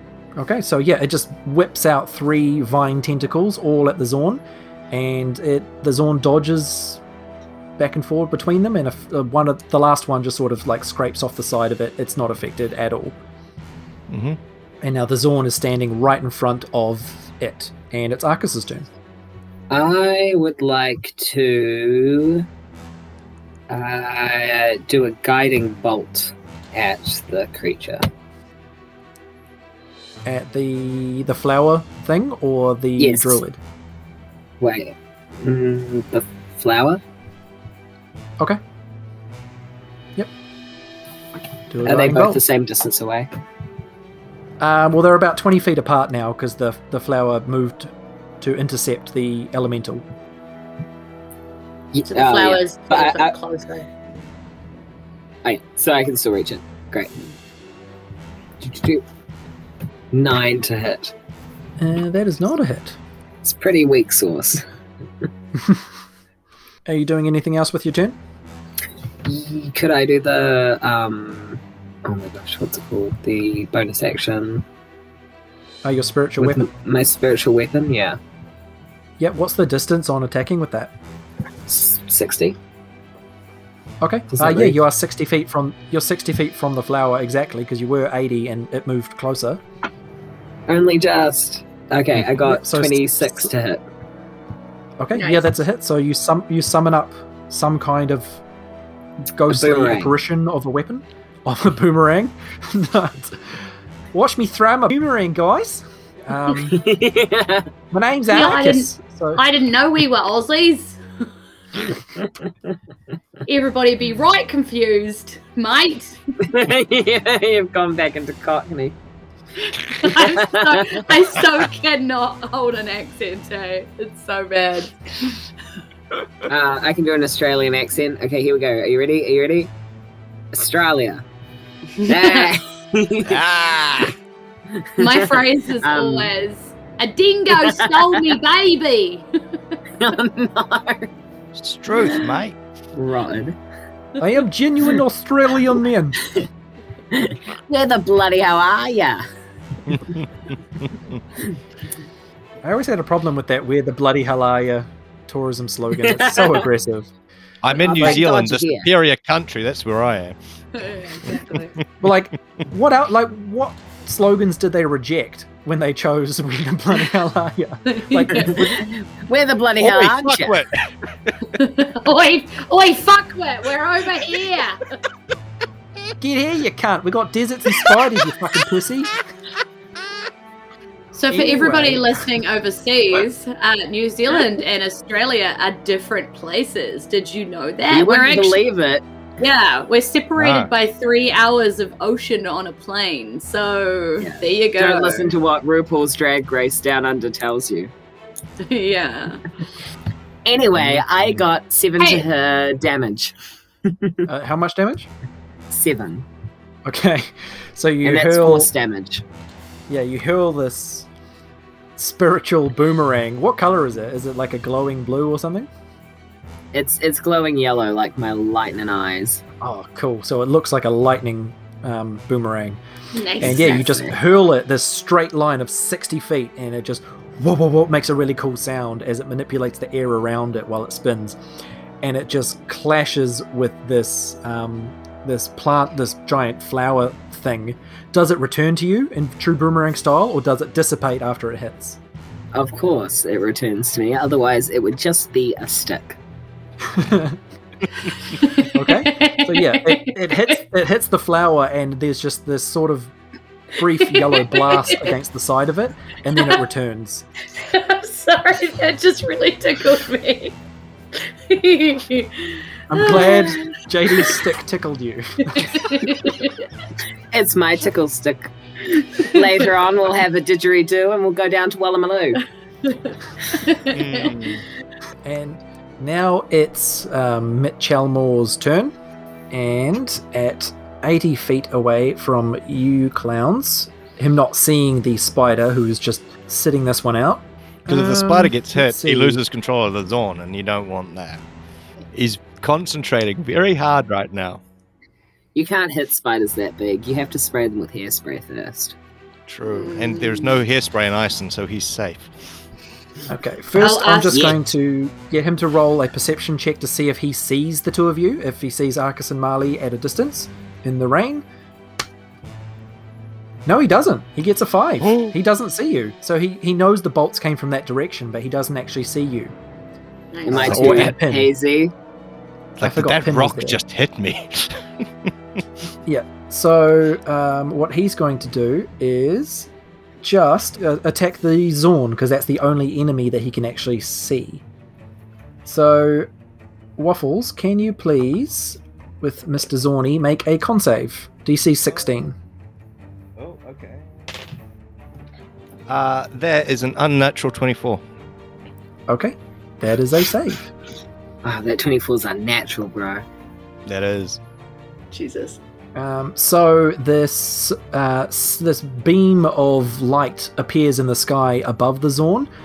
Okay, so yeah, it just whips out three vine tentacles all at the Xorn, and it the Xorn dodges back and forward between them, and if, uh, one of the last one just sort of like scrapes off the side of it. It's not affected at all. Mhm. And now the Xorn is standing right in front of it, and it's Arcus's turn. I would like to uh, do a guiding bolt at the creature. At the the flower thing or the Yes. druid. Wait, mm, the flower? Okay. Yep. Do a Are they both bolt. the same distance away? Um, well, they're about 20 feet apart now because the, the flower moved to intercept the elemental. Ye- So the oh, yeah. flowers But I- a I- closer. Yeah. So I can still reach it. Great. Nine to hit. Uh, that is not a hit. It's pretty weak sauce. Are you doing anything else with your turn? Could I do the um? Oh my gosh, what's it called? The bonus action Oh, your spiritual with weapon? my spiritual weapon. Yeah, Yeah, what's the distance on attacking with that? Sixty. Okay. Uh, yeah, you are 60 feet from you're 60 feet from the flower exactly because you were 80 and it moved closer. Only just. Okay, I got Yeah, so s- twenty-six to hit. Okay. Nice. Yeah, that's a hit. So you sum you summon up some kind of ghostly apparition of a weapon of a boomerang. Watch me throw my boomerang, guys. Um, my name's Yeah, I Arcus. So I didn't know we were Aussies. Everybody be right confused, mate. yeah, You've gone back into Cockney. I'm so, I so cannot hold an accent, eh? It's so bad. Uh, I can do an Australian accent. Okay, here we go. Are you ready? Are you ready? Australia. Ah. Ah! My phrase is Um, always, a dingo stole me baby. oh, no. It's truth, mate. Rod. I am genuine Australian man. Where the bloody hell are ya? I always had a problem with that. Where the bloody hell are ya? Tourism slogan. It's so aggressive. I'm in Oh New my Zealand, the superior country. That's where I am. exactly. But like, what out? Like, what slogans did they reject when they chose "Where the bloody hell are ya"? Like, Where the bloody Oi, hell are ya? fuckwit. oi, oi, fuckwit, we're over here. get here, you cunt! We got deserts and spiders, you fucking pussy. So for Anyway. everybody listening overseas, uh, New Zealand and Australia are different places. Did you know that? You we're wouldn't actually believe it. yeah, we're separated Wow. by three hours of ocean on a plane. So Yeah. there you go. Don't listen to what RuPaul's Drag Race Down Under tells you. yeah. Anyway, I got seven Hey. to her damage. Uh, how much damage? Seven. Okay, so you and that's hurl. force damage. Yeah, you hurl this spiritual boomerang. What color is it? Is it like a glowing blue or something? It's it's glowing yellow like my lightning eyes. Oh, cool. So it looks like a lightning um, boomerang. Nice. And yeah, you just hurl it this straight line of 60 feet, and it just whoa, whoa, whoa, makes a really cool sound as it manipulates the air around it while it spins. And it just clashes with this um, this plant, this giant flower thing. Does it return to you in true boomerang style, or does it dissipate after it hits? Of course, it returns to me. Otherwise, it would just be a stick. okay. So yeah, it, it hits it hits the flower, and there's just this sort of brief yellow blast against the side of it, and then it returns. I'm sorry, that just really tickled me. I'm glad JD's stick tickled you. It's my tickle stick. Later on, we'll have a didgeridoo and we'll go down to Wallamaloo. Mm. And now it's um, Mitt Chalmore's turn, and at 80 feet away from you clowns, him not seeing the spider who's just sitting this one out. Because if the Um, spider gets hit, he loses control of the zone, and you don't want that. He's concentrating very hard right now. You can't hit spiders that big. You have to spray them with hairspray first. True. And there's no hairspray in Iceland, so he's safe. Okay, 1st I'll I'm just ask- going to get him to roll a perception check to see if he sees the two of you, if he sees Arcus and Marley at a distance in the rain. No, he doesn't. He gets a five. He doesn't see you. So he, he knows the bolts came from that direction, but he doesn't actually see you. Am I Nice. too Or a pin. hazy? I Like, forgot that Pin rock just hit me. Yeah. So um, what he's going to do is just uh, attack the Xorn because that's the only enemy that he can actually see. So, Waffles, can you please, with Mr. Zorny, make a con save? DC 16. oh, okay. Uh, there is an unnatural 24. Okay, that is a save. Oh, that 24 is unnatural, bro. That is. Jesus. Um, so this uh, this beam of light appears in the sky above the Xorn